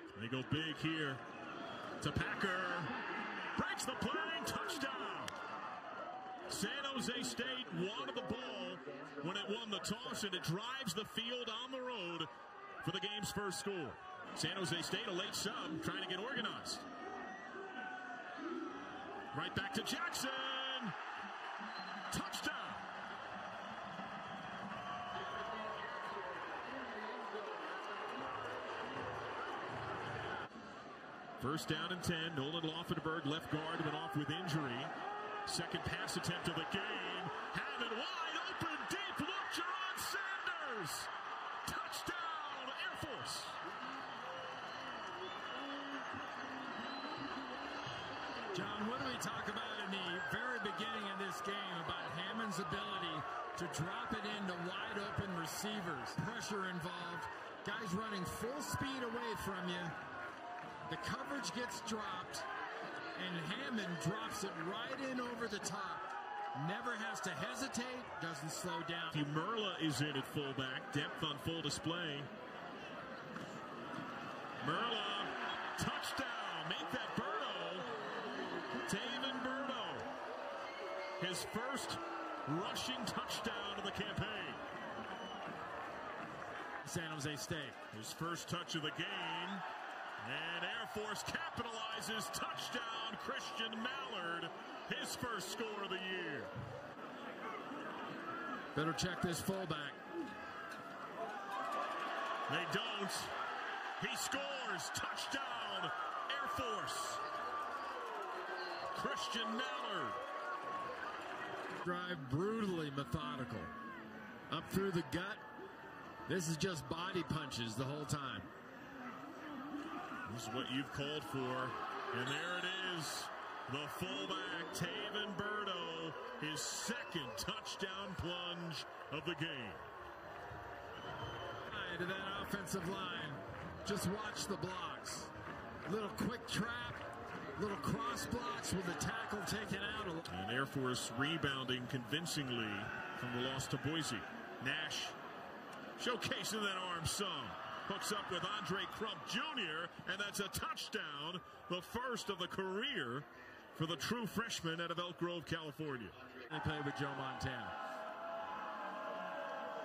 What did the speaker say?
They go big here to Packer. Breaks the. Touchdown. San Jose State wanted the ball when it won the toss, and it drives the field on the road for the game's first score. San Jose State, a late sub, trying to get organized. Right back to Jackson. First down and 10. Nolan Laufenberg, left guard, went off with injury. Second pass attempt of the game. Hammond wide open, deep look, Geraud Sanders. Touchdown, Air Force. John, what do we talk about in the very beginning of this game about Hammond's ability to drop it into wide open receivers? Pressure involved, guys running full speed away from you. The coverage gets dropped, and Hammond drops it right in over the top. Never has to hesitate, doesn't slow down. Merla is in at fullback, depth on full display. Merla, touchdown, make that Birdow. Taven Birdow, his first rushing touchdown of the campaign. San Jose State. His first touch of the game. And Air Force capitalizes touchdown Christian Mallard, his first score of the year. Better check this fullback. They don't. He scores. Touchdown, Air Force. Christian Mallard. Drive brutally methodical. Up through the gut. This is just body punches the whole time. This is what you've called for. And there it is. The fullback, Taven Birdow, his second touchdown plunge of the game. To that offensive line. Just watch the blocks. Little quick trap, little cross blocks with the tackle taken out. And Air Force rebounding convincingly from the loss to Boise. Nash showcasing that arm some. Hooks up with Andre Crump Jr., and that's a touchdown, the first of the career for the true freshman out of Elk Grove, California. They play with Joe Montana.